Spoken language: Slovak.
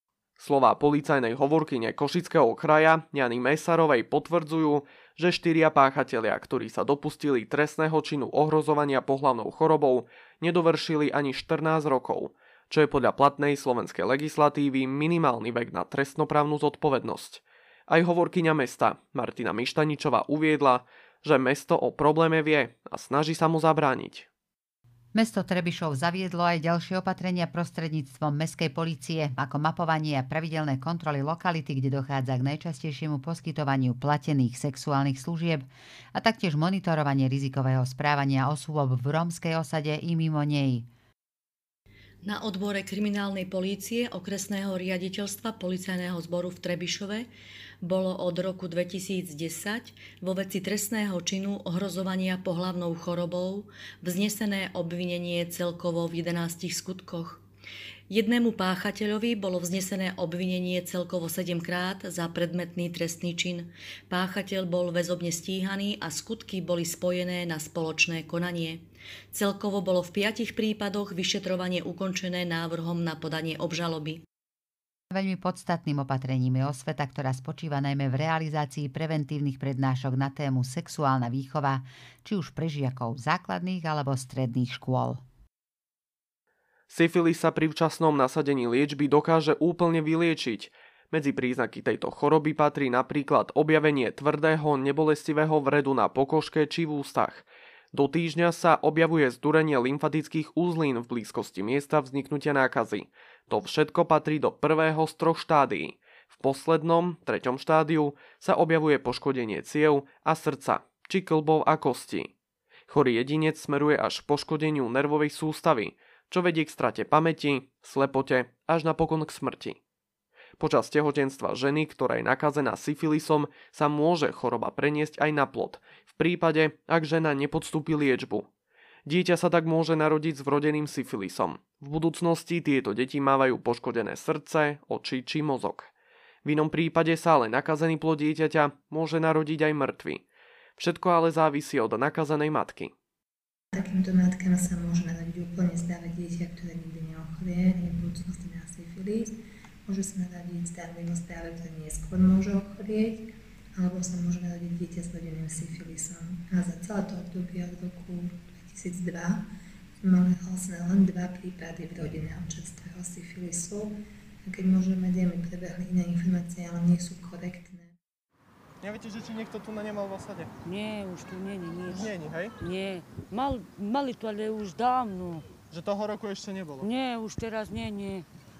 Slová policajnej hovorkyne Košického kraja Jany Mesarovej potvrdzujú, že štyria páchatelia, ktorí sa dopustili trestného činu ohrozovania pohlavnou chorobou, nedovršili ani 14 rokov, čo je podľa platnej slovenskej legislatívy minimálny vek na trestnoprávnu zodpovednosť. Aj hovorkyňa mesta Martina Mištaničová uviedla, že mesto o probléme vie a snaží sa mu zabrániť. Mesto Trebišov zaviedlo aj ďalšie opatrenia prostredníctvom mestskej policie, ako mapovanie a pravidelné kontroly lokality, kde dochádza k najčastejšiemu poskytovaniu platených sexuálnych služieb a taktiež monitorovanie rizikového správania osôb v rómskej osade i mimo nej. Na odbore kriminálnej polície okresného riaditeľstva policajného zboru v Trebišove bolo od roku 2010 vo veci trestného činu ohrozovania pohlavnou chorobou vznesené obvinenie celkovo v 11 skutkoch. Jednému páchateľovi bolo vznesené obvinenie celkovo 7 krát za predmetný trestný čin. Páchateľ bol väzobne stíhaný a skutky boli spojené na spoločné konanie. Celkovo bolo v piatich prípadoch vyšetrovanie ukončené návrhom na podanie obžaloby. Veľmi podstatným opatrením je osveta, ktorá spočíva najmä v realizácii preventívnych prednášok na tému sexuálna výchova, či už pre žiakov základných alebo stredných škôl. Syfilis sa pri včasnom nasadení liečby dokáže úplne vyliečiť. Medzi príznaky tejto choroby patrí napríklad objavenie tvrdého nebolestivého vredu na pokožke či v ústach. Do týždňa sa objavuje zdurenie lymfatických úzlín v blízkosti miesta vzniknutia nákazy. To všetko patrí do prvého z troch štádií. V poslednom, treťom štádiu, sa objavuje poškodenie ciev a srdca, či klbov a kosti. Chorý jedinec smeruje až k poškodeniu nervovej sústavy, čo vedie k strate pamäti, slepote až napokon k smrti. Počas tehotenstva ženy, ktorá je nakazená syfilisom, sa môže choroba preniesť aj na plod, v prípade, ak žena nepodstúpi liečbu. Dieťa sa tak môže narodiť s vrodeným syfilisom. V budúcnosti tieto deti mávajú poškodené srdce, oči či mozog. V inom prípade sa ale nakazený plod dieťaťa môže narodiť aj mŕtvy. Všetko ale závisí od nakazenej matky. Takýmto matkám sa môže narodiť úplne zdravé dieťa, ktoré nikdy neochorie, nie v budúcnosti na syfilis. Môže sa narodiť zdarlivo zdravé, ktoré neskôr môže ochorieť, alebo sa môže narodiť dieťa s rodeným syfilisom. A za celé to obdobie od roku 2002 sme mali vlastne len dva prípady vrodeného čerstvého syfilisu. A keď môžeme, mi prebehli iné informácie, ale nie sú korektné. Neviete, že či niekto tu na nemal v osade? Nie, už tu nie, nie. Už nie, hej? Nie. Mal, mali tu, ale už dávno. Že toho roku ešte nebolo? Nie, už teraz nie, nie.